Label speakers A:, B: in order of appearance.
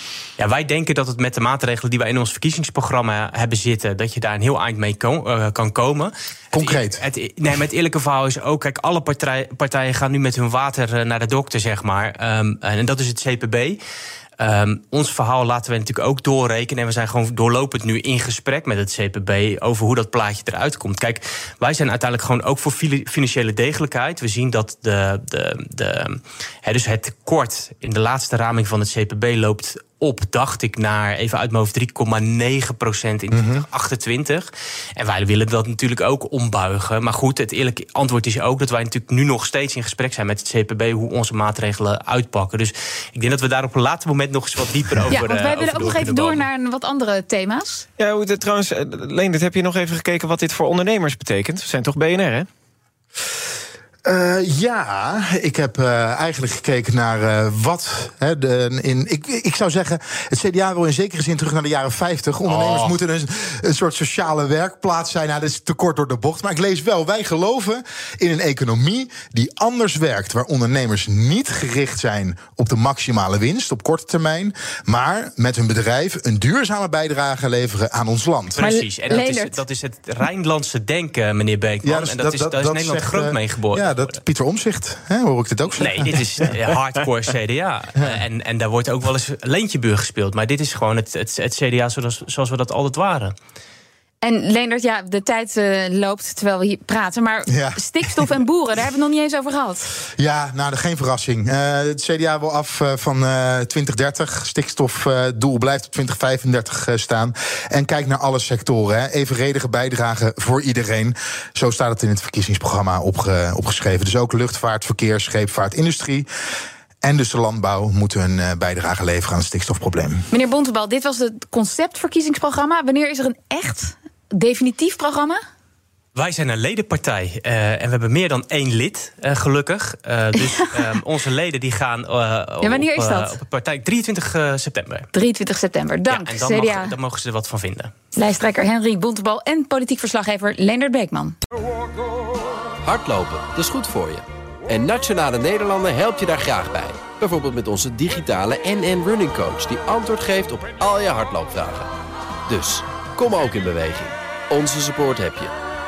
A: Ja, wij denken dat het met de maatregelen die wij in ons verkiezingsprogramma hebben zitten, dat je daar een heel eind mee eh, kan komen.
B: Concreet.
A: Het, het, nee, met eerlijke verhaal is ook, kijk, alle partijen gaan nu met hun water eh, naar de dokter, zeg maar. Ehm, en dat is het CPB. Um, ons verhaal laten we natuurlijk ook doorrekenen. En we zijn gewoon doorlopend nu in gesprek met het CPB over hoe dat plaatje eruit komt. Kijk, wij zijn uiteindelijk gewoon ook voor financiële degelijkheid. We zien dat de, de, de, dus het tekort in de laatste raming van het CPB loopt op, dacht ik, naar even uit mijn hoofd 3,9 procent in 2028. Mhm. En wij willen dat natuurlijk ook ombuigen. Maar goed, het eerlijke antwoord is ook dat wij natuurlijk nu nog steeds in gesprek zijn met het CPB hoe onze maatregelen uitpakken. Dus ik denk dat we daar op een later moment nog eens wat dieper over. Ja,
C: want wij willen ook nog even door naar wat andere thema's.
D: Ja, trouwens, eh, Leen, heb je nog even gekeken wat dit voor ondernemers betekent? We zijn toch BNR, hè?
B: Uh, ja, ik heb uh, eigenlijk gekeken naar uh, wat. Hè, de, in, ik, ik zou zeggen, het CDA wil in zekere zin terug naar de jaren 50. Ondernemers oh. moeten een, een, soort sociale werkplaats zijn. Nou, dat is te kort door de bocht. Maar ik lees wel, wij geloven in een economie die anders werkt. Waar ondernemers niet gericht zijn op de maximale winst op korte termijn. Maar met hun bedrijf een duurzame bijdrage leveren aan ons land.
A: Precies, en dat is, dat is het Rijnlandse denken, meneer Beekman. Ja, en dat, dat, is, daar is Nederland groot mee geboren.
B: Ja, dat Pieter Omzicht, hoor ik dit ook zeggen?
A: Nee, dit is hardcore CDA. En, en daar wordt ook wel eens Leentjeburg gespeeld. Maar dit is gewoon het, het, het CDA zoals, zoals we dat altijd waren.
C: En Leendert, ja, de tijd uh, loopt terwijl we hier praten. Maar ja. stikstof en boeren, daar hebben we het nog niet eens over gehad.
B: Ja, nou, geen verrassing. Uh, het CDA wil af uh, van 2030. Stikstofdoel blijft op 2035 staan. En kijk naar alle sectoren. Hè. Evenredige bijdrage voor iedereen. Zo staat het in het verkiezingsprogramma opge opgeschreven. Dus ook luchtvaart, verkeer, scheepvaart, industrie. En dus de landbouw moeten hun bijdrage leveren aan het stikstofprobleem.
C: Meneer Bontebal, dit was het conceptverkiezingsprogramma. Wanneer is er een echt definitief programma?
A: Wij zijn een ledenpartij uh, en we hebben meer dan één lid, uh, gelukkig. Uh, dus um, onze leden die gaan
C: ja, wanneer
A: op,
C: is dat?
A: op de partij 23 september.
C: 23 september, dank.
A: Ja, en dan, mag, dan, mogen ze er wat van vinden.
C: Lijsttrekker Henry Bontebal en politiek verslaggever Leonard Beekman.
E: Hardlopen, dat is goed voor je. En Nationale Nederlanden helpt je daar graag bij. Bijvoorbeeld met onze digitale NN Running Coach... die antwoord geeft op al je hardloopvragen. Dus... Kom ook in beweging. Onze support heb je.